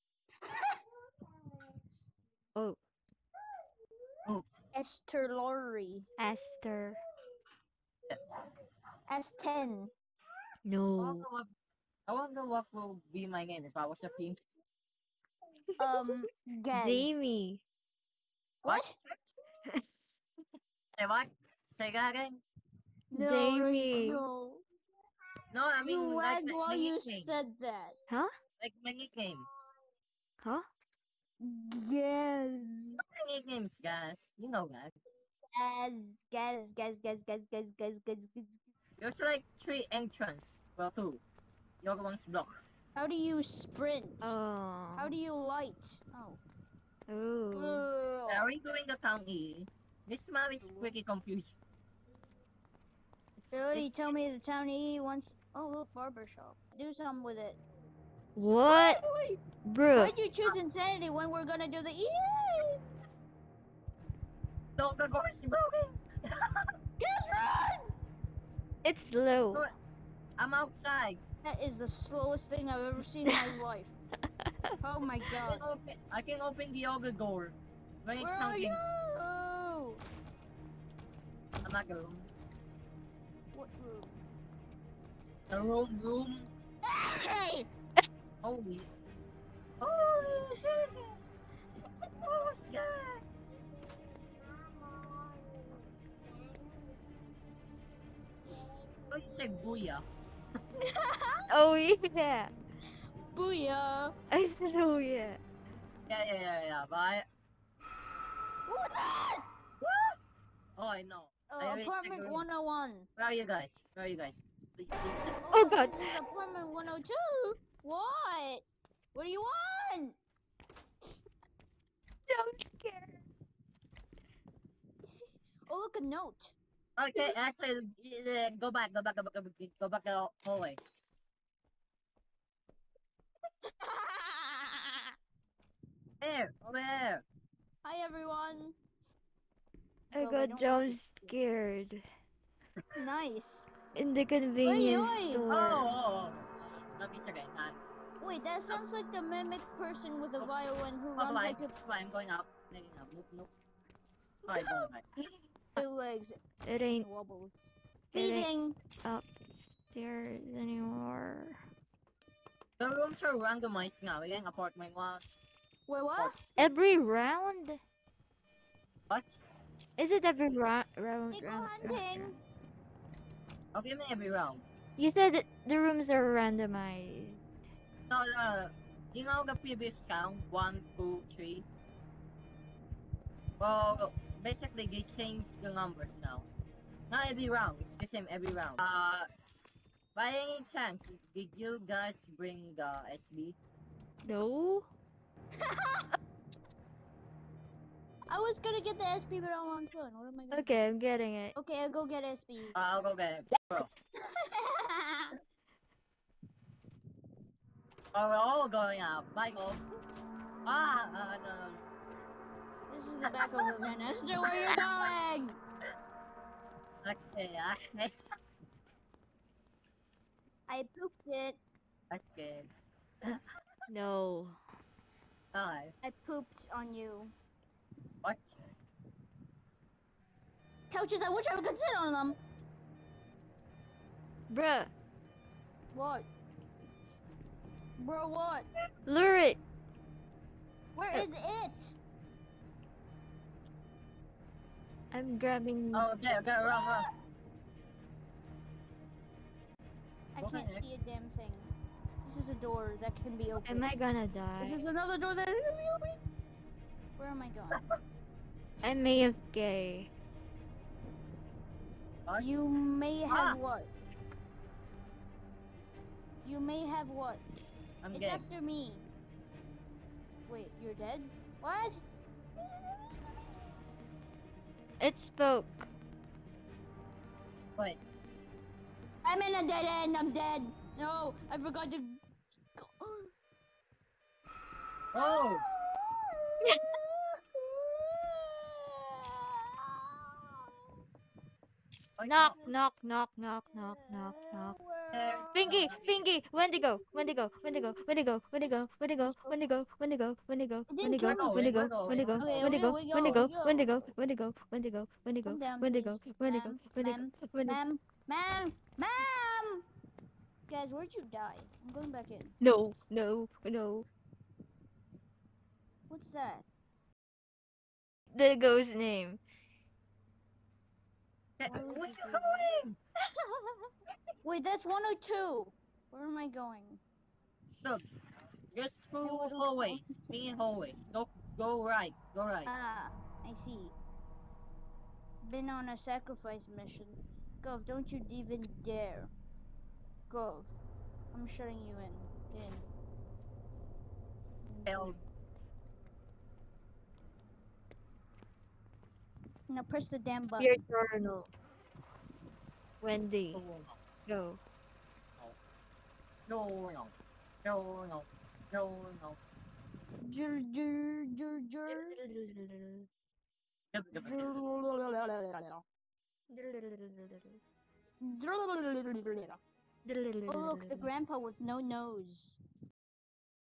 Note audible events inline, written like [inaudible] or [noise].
Oh, oh. Astellari. Esther. S10. I No. wonder, what, I wonder what will be my name if I was a phoenix. Um, Gaz. Jamie. What? Say what? Say that again? No, Jamie. No. No, I mean You like, lagged like while you nickname. said that. Huh? Like my nickname. Huh? Yes. My nickname's Gaz. You know that. Gaz, Gaz, Gaz, Gaz, Gaz, Gaz, Gaz, Gaz, Gaz. There's like three entrance. Well, two. The other one's block. How do you sprint? Oh. How do you light? Oh. Oh. Are we doing the town E? This map is pretty confusing. It's- Really? it- Tell me the town E wants. Oh, look, barber shop. Do something with it. What? Wait, Bro. Why'd you choose insanity when we're gonna do the E? No, the door is broken. Guess run! It's slow. I'm outside. That is the slowest thing I've ever seen in my [laughs] life. Oh my god. I god. can open, I can open the other door. When it's Where are you? I'm not gonna. The room, room. Hey! Holy. Holy Jesus! Oh, God! Oh, you said booyah. [laughs] Oh yeah. Booyah! I said oh yeah. Yeah, yeah, yeah, yeah. But I. What's that? What? Oh, I know. Uh, I already apartment 101. Where are you guys? Where are you guys? Please, please. Oh, God. This is apartment 102. What? What do you want? [laughs] I'm scared. Oh, look, a note. Okay, actually, yeah, go back, go back, go back, go back, go back the hallway. [laughs] There, over there. Hi, everyone. I Well, got don't- jump scared Nice. In the convenience oi. Oh, store. oh, oh. Not this again. Not. Wait, that uh, sounds like the mimic person with a Oh. violin who Oh, runs bye. like a Bye, I'm going up. Getting up. Nope, nope. Alright, going back. two legs It ain't wobbles. It Up Feeding. there anymore. The rooms are randomized now. Again, apartment one. Wait, what? Every round? What? Is it every ra- round? They round, round, hunting. round? Oh, give me every round. You said that the rooms are randomized. No, no. You know the previous count? One, two, three. Well, basically they changed the numbers now. Not every round. It's the same every round. Uh, by any chance, did you guys bring the SB? No. [laughs] I was gonna get the SP, but I'm on phone. What am I gonna Okay, I'm getting it. Okay, I'll go get SP. Uh, I'll go get it. Bro. [laughs] Oh, we're all going out. Michael. Ah, uh, no, no. this is the back of the Van Esther. Where you're going? [laughs] Okay, okay. [laughs] I pooped it. That's good. No. Alright. I pooped on you. What? Couches, I wish I could sit on them. Bruh, What? Bro, what? lure it. Where Uh, is it? I'm grabbing. Oh, okay, okay, wrong, wrong. I Go can't ahead. see a damn thing. This is a door that can be opened. Am I gonna die? This is another door that can be opened. Where am I going? [laughs] I'm AFK. What? You may have Ah. what? You may have what? I'm it's dead. after me. Wait, you're dead? What? It spoke. What? I'm in a dead end. I'm dead. No, I forgot to. Go. [gasps] Oh! Knock, knock, knock, knock, knock, knock, knock. There. Pinky, Pinky, Wendigo, Wendigo, Wendigo, Wendigo, Wendigo, Wendigo, Wendigo, Wendigo, Wendigo, Wendigo. Wendigo, We're going, Wendigo, we're going. Wendigo, Okay, we go, Wendigo, we go, Wendigo, we go. Wendigo, Wendigo, Wendigo, Wendigo, Wendigo. Wendigo, Wendigo, ma'am, Wendigo. ma'am. Guys, where'd you die? I'm going back in. No, no, no. What's that? The ghost name. That- Where you you going? [laughs] Wait, that's 102. Where am I going? Look, just go was on hallways. phone. In hallways. Go, go right. Go right. Ah, I see. Been on a sacrifice mission. Gov, don't you even dare. Gov, I'm shutting you in. In. Hell, Now press the damn button. Your journal. Wendy, no, go. no, no, no, no, no, no. Jur, jur, jur, jur. Yup, yup, yup. Oh look, the grandpa with no nose.